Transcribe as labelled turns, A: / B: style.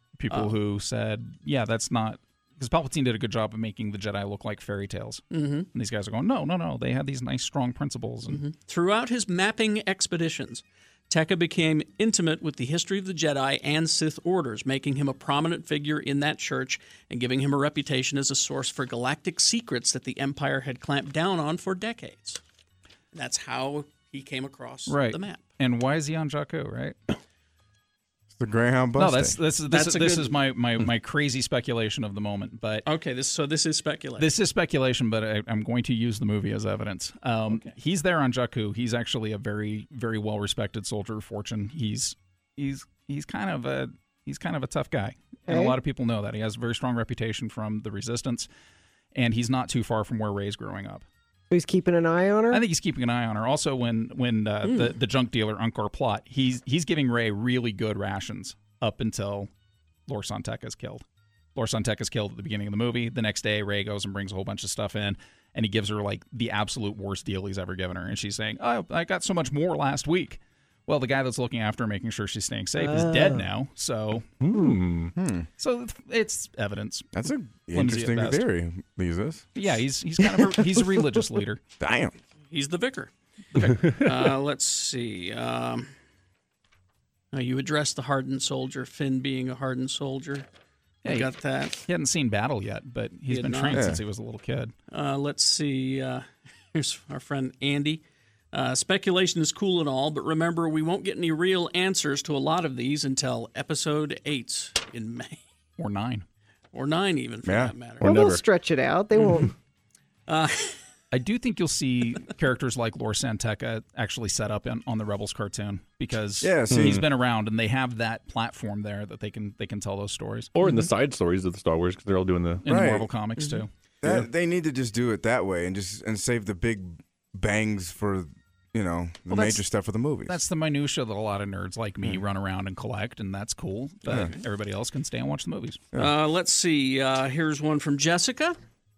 A: People who said, "Yeah, that's not." Because Palpatine did a good job of making the Jedi look like fairy tales,
B: Mm-hmm.
C: Mhm.
A: and these guys are going, "No, no, no! They had these nice, strong principles." And
C: Throughout his mapping expeditions, Tekka became intimate with the history of the Jedi and Sith orders, making him a prominent figure in that church and giving him a reputation as a source for galactic secrets that the Empire had clamped down on for decades. That's how he came across
A: right
C: the map.
A: And why is he on Jakku? Right?
D: The Greyhound bus.
A: no, that's
D: thing.
A: this is this, is- this is my, my my crazy speculation of the moment, but
C: Okay, this so this is speculation.
A: This is speculation, but I, I'm going to use the movie as evidence. Um, He's there on Jakku. He's actually a very, very well-respected soldier of fortune. He's he's he's kind of a he's kind of a tough guy, and a
E: Okay.
A: lot of people know that. He has a very strong reputation from the Resistance, and he's not too far from where Ray's growing up.
B: So he's keeping an eye on her.
A: I think he's keeping an eye on her. Also, when when uh,
B: Hmm.
A: the the junk dealer Unkor Plot, he's he's giving Ray really good rations up until Lor San Tek is killed. Lor San Tek is killed at the beginning of the movie. The next day, Ray goes and brings a whole bunch of stuff in, and he gives her like the absolute worst deal he's ever given her. And she's saying, "Oh, I got so much more last week." Well, the guy that's looking after her, making sure she's staying safe, is
F: Oh.
A: dead now. So,
D: Hmm.
A: so it's evidence.
D: That's a
A: Flimsy at
D: interesting
A: best.
D: theory, Jesus.
A: Yeah, he's he's kind of a, he's a religious leader.
D: Damn.
C: He's the vicar. uh, let's see. Um, now you addressed the hardened soldier, Finn being a hardened soldier. I
A: Hey.
C: got that.
A: He hadn't seen battle yet, but
C: He
A: he's
C: had
A: been
C: not.
A: trained
C: Yeah.
A: since he was a little kid.
C: Uh, let's see. Uh, here's our friend Andy. Uh, speculation is cool and all, but remember, we won't get any real answers to a lot of these until episode eight in May.
A: Or nine.
C: Or nine, even for
A: Yeah,
C: that matter.
A: or Or they'll never.
B: stretch it out. They won't.
C: Uh,
A: I do think you'll see characters like Lor Santeca actually set up in, on the Rebels cartoon because
G: Yeah, see-
A: he's been around and they have that platform there that they can they can tell those stories.
G: Or in
C: Mhm.
G: the side stories of the Star Wars because they're all doing the
A: Mm-hmm. In the Marvel comics,
G: Mm-hmm.
A: too.
D: That,
A: Yeah.
D: They need to just do it that way and just and save the big bangs for you know the
A: Well, that's-
D: major stuff of the movies.
A: That's the minutia that a lot of nerds like me
D: Hmm.
A: run around and collect, and that's cool. But
D: Yeah.
A: everybody else can stay and watch the movies.
C: Uh, let's see. Uh, here's one from Jessica.